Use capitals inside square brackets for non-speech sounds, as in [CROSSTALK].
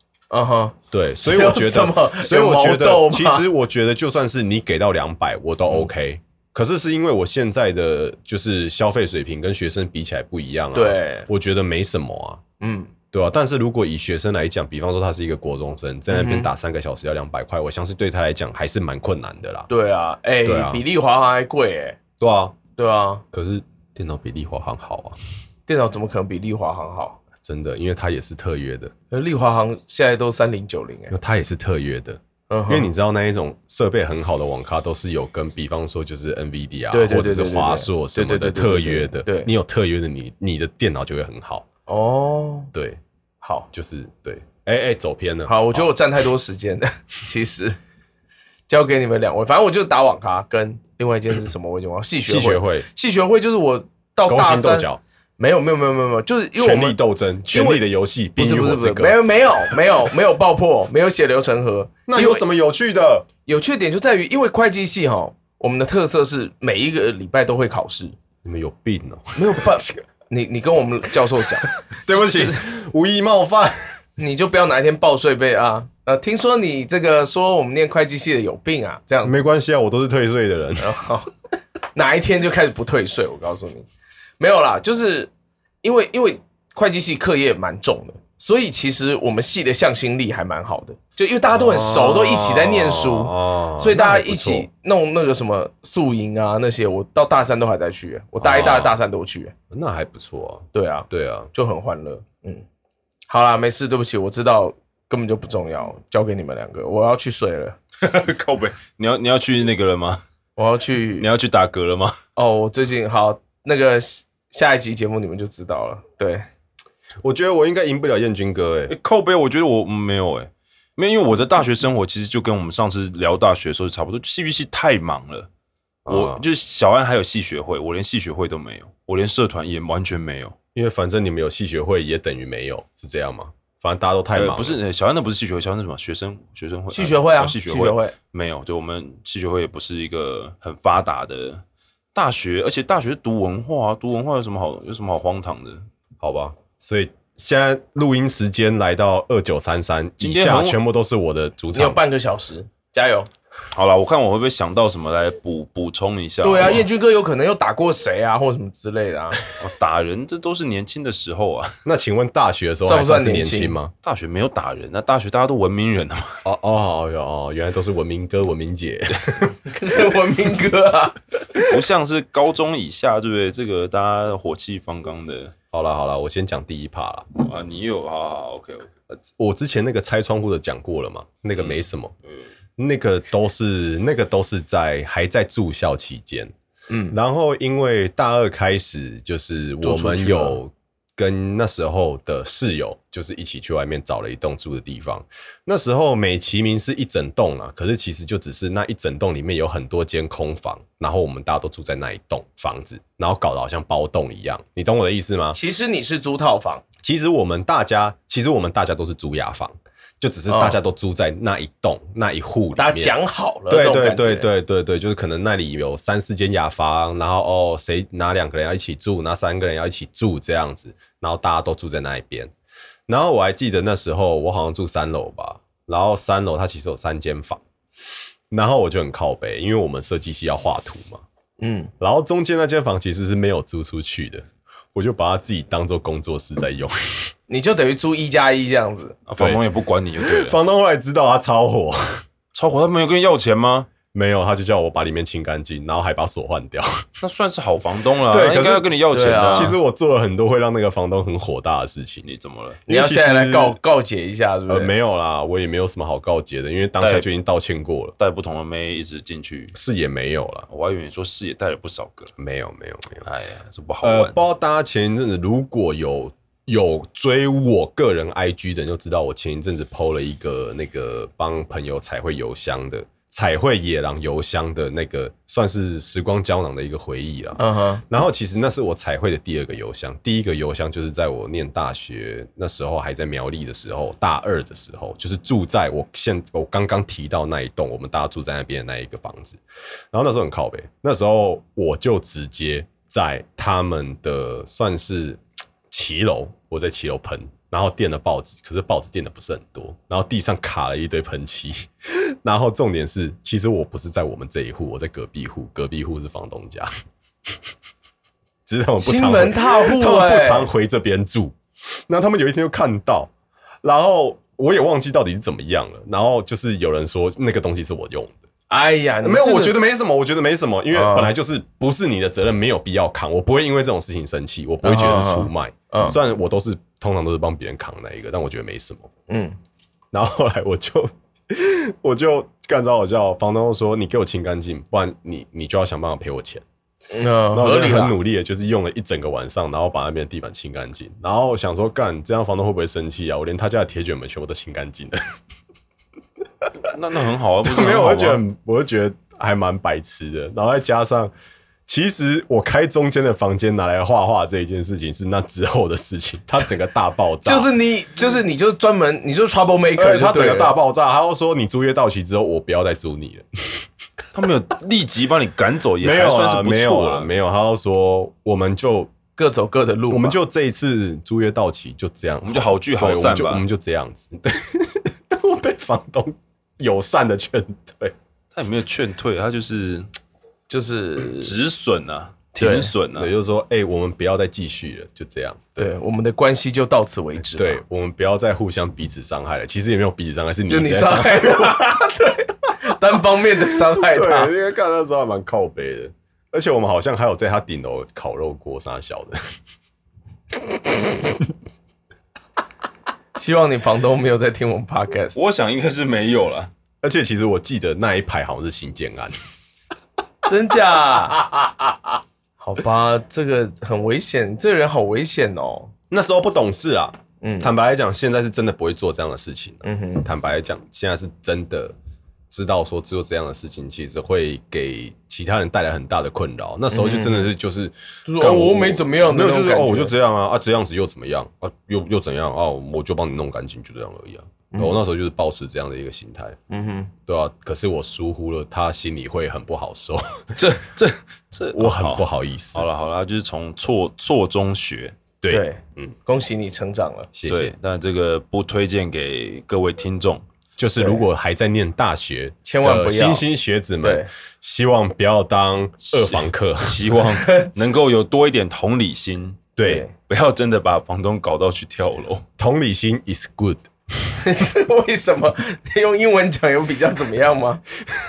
嗯哼，对，所以我 [LAUGHS] 觉有什么得，所以有我毛觉豆得，吗嗯其实我觉得，就算是你给到两百，我都 OK、可是是因为我现在的就是消费水平跟学生比起来不一样啊，， [LAUGHS] 对，我觉得没什么啊，嗯，对吧、但是如果以学生来讲，比方说他是一个国中生，在那嗯边哼打三个小时要两百块，我相信对他来讲还是蛮困难的啦，对啊，哎对啊，比利华行还贵哎，对啊。对啊，可是电脑比利华行好啊，电脑怎么可能比利华行好？真的，因为它也是特约的，而利华行现在都三零九零因哎为，它也是特约的。嗯啊因哼为你知道那一种设备很好的网咖都是有跟，比方说就是 NVD 啊，对对对或者是对对华对硕什对么对的对对特对约的，对你有特约的你，你的电脑就会很好。哦，对，好就是对，哎、哎、走偏了。好，我觉得我占太多时间了， [LAUGHS] 其实交给你们两位，反正我就打网咖跟另外一件是什么我已经忘了，戏学戏学会，会戏学会就是我到勾大心斗三角、没有没有没有没有没有，就是因为我权们力斗争、权力的游戏、不冰是与不火是不之是，歌，没有没有没有没有爆破，没有血流成河。那有什么有趣的？有缺点就在于，因为会计系哈，我们的特色是每一个礼拜都会考试，你们有病 [LAUGHS] 哦、没有办法。你你跟我们教授讲，对不起，无意冒犯。你就不要哪一天报税被啊。呃，听说你这个说我们念会计系的有病啊，这样子没关系啊，我都是退税的人。然后哪一天就开始不退税，我告诉你，没有啦，就是因为因为会计系课业蛮重的，所以其实我们系的向心力还蛮好的，就因为大家都很熟，都一起在念书，哦所以大那家还不一起错弄那个什么宿营啊那些，我到大三都还在去、我大一、哦大二、大三都去、那还不错啊。对啊，对啊，就很欢乐。嗯，好啦，没事，对不起，我知道根本就不重要，交给你们两个，我要去睡了，靠北，你要你要去那个了吗？我要去你要去打嗝了 [LAUGHS] 吗？哦，我最近好那个下一集节目你们就知道了。对，我觉得我应该赢不了燕军哥哎、欸、靠背，我觉得我嗯没有哎、欸，没有，因为我的大学生活其实就跟我们上次聊大学的时候差不多，戏剧系太忙了。我啊就是小安还有戏学会，我连戏学会都没有，我连社团也完全没有。因为反正你们有系学会，也等于没有，是这样吗？反正大家都太忙了、呃不是、欸小安那不是戏学会，小安那什么学生学生会？戏学会啊，哦戏学戏学会会，没有，对我们戏学会也不是一个很发达的大学，而且大学读文化、啊，读文化有什么好有什么好荒唐的？好吧？所以现在录音时间来到二九三三今以天下，很全部都是我的主你有场。半个小时，加油！好了，我看我会不会想到什么来补补充一下？对好啊，不好燕军哥有可能又打过谁啊，或什么之类 [LAUGHS] 的啊。哦打人，这都是年轻的时候啊。那请问大学的时候算还不算是年年轻轻吗？大学没有打人啊，大学大家都文明人啊嘛。哦哦哦哟哦，原来都是文明哥、文明姐。 [LAUGHS] 可是文明哥啊，不像是高中以下，对不对？这个大家火气方刚的好了好了，我先讲第一趴啦。啊，你有好好好，OK OK，我之前那个拆窗户的讲过了嘛，那个没什么，嗯那个都是那个都是在还在住校期间，嗯，然后因为大二开始，就是我住出们去有了跟那时候的室友，就是一起去外面找了一栋住的地方。那时候美其名是一整栋啦，可是其实就只是那一整栋里面有很多间空房，然后我们大家都住在那一栋房子，然后搞得好像包栋一样，你懂我的意思吗？其实你是租套房，其实我们大家，其实我们大家都是租雅房，就只是大家都住在那一栋、那一户里面。哦大家讲好了，这对种对感觉对，对对对，就是可能那里有三四间雅房，然后哦，谁哪两个人要一起住，哪三个人要一起住这样子，然后大家都住在那一边。然后我还记得那时候我好像住三楼吧，然后三楼它其实有三间房，然后我就很靠北，因为我们设计系要画图嘛，嗯，然后中间那间房其实是没有租出去的，我就把它自己当做工作室在用。你就等于租一加一这样子。啊房东也不管你就啊对了。房东后来知道他超火， [LAUGHS] 超火，他没有跟你要钱吗？没有他就叫我把里面清干净，然后还把锁换掉。那算是好房东了，对那可应是该要跟你要钱的、对啊其实我做了很多会让那个房东很火大的事情。你怎么了？你要因为其现实在来告告解一下，是不呃，是？没有啦，我也没有什么好告诫的，因为当下对就已经道歉过了，带不同的妹一直进去，是也没有啦，我还以为你说是也带了不少个。没有没有没有。呃哎呀，这不好玩。呃，不知道大家前一阵子如果有有追我个人 IG 的人就知道，我前一阵子 PO 了一个那个帮朋友彩绘邮箱的彩绘野狼邮箱的那个，算是时光胶囊的一个回忆啦。嗯哼，然后其实那是我彩绘的第二个邮箱，第一个邮箱就是在我念大学那时候还在苗栗的时候，大二的时候，就是住在我现我刚刚提到那一栋，我们大家住在那边的那一个房子。然后那时候很靠北，那时候我就直接在他们的算是骑楼，我在骑楼喷，然后垫了报纸，可是报纸垫的不是很多，然后地上卡了一堆喷漆， [LAUGHS] 然后重点是，其实我不是在我们这一户，我在隔壁户，隔壁户是房东家， [LAUGHS] 只是他们不亲常回门踏户 [LAUGHS] 他们哎、不常回这边住，那他们有一天就看到，然后我也忘记到底是怎么样了，然后就是有人说那个东西是我用的。哎呀，你们没有，这个我觉得没什么，我觉得没什么，因为啊本来就是不是你的责任，没有必要扛。我不会因为这种事情生气，我不会觉得是出卖。啊啊啊虽然我都是通常都是帮别人扛那一个，但我觉得没什么。嗯，然后后来我就 [LAUGHS] 我就干着好笑，房东说：“你给我清干净，不然你你就要想办法赔我钱。”那然嗯后我啊合就理很了。努力的，就是用了一整个晚上，然后把那边的地板清干净。然后想说，干这样房东会不会生气啊？我连他家的铁卷门全部都清干净了。那那 [LAUGHS] 很好啊，不是没有，我很好吗就觉得很我就觉得还蛮白痴的。然后再加上，其实我开中间的房间拿来画画这一件事情是那之后的事情，它整个大爆炸，就是你，就是你，就是专门，你就是 trouble 而 maker，且它哎整就对个了大爆炸，他又说你租约到期之后，我不要再租你了。啊他们有立即把你赶走，也没还有算啦，是不没有啊错啊啦，了。没有。他又说我们就各走各的路吧。我们就这一次租约到期就这样，我们就好聚好散我们就吧我们就这样子。 [LAUGHS] 对，我被房东友善的劝退。他也没有劝退，他就是就是止损啊，对停损啊对，。就是说，哎、我们不要再继续了，就这样。对，对我们的关系就到此为止。对，啊我们不要再互相彼此伤害了。其实也没有彼此伤害，是你就你在伤伤害他， [LAUGHS] 对，单方面的伤害他对，。因为看那时候还蛮靠背的，而且我们好像还有在他顶楼烤肉锅啥小的。 [LAUGHS] 希望你房东没有在听我们 podcast，我想应该是没有了。而且其实我记得那一排好像是新建案，真假？ [LAUGHS] 好吧，这个很危险，这个人好危险哦。那时候不懂事啊。嗯坦白来讲，现在是真的不会做这样的事情、啊嗯哼，坦白来讲，现在是真的知道说做这样的事情，其实会给其他人带来很大的困扰。那时候就真的是就是，嗯就是干哦我没怎么样没的有那就种是感觉哦，我就这样啊啊，这样子又怎么样啊，又又怎样啊，我就帮你弄干净，就这样而已啊。我那时候就是抱持这样的一个心态，嗯哼，对啊。可是我疏忽了，他心里会很不好受，这这这，我很不 [LAUGHS] 好。好意思。好，了好了，就是从错错中学。对，对，嗯恭喜你成长了。谢对谢。，但这个不推荐给各位 [LAUGHS] 听众。就是如果还在念大学，千万不要新兴学子们对，希望不要当二房客。希望能够有多一点同理心，对，不要真的把房东搞到去跳楼。同理心 is good。对，是 [LAUGHS] 为什么用英文讲有比较怎么样吗？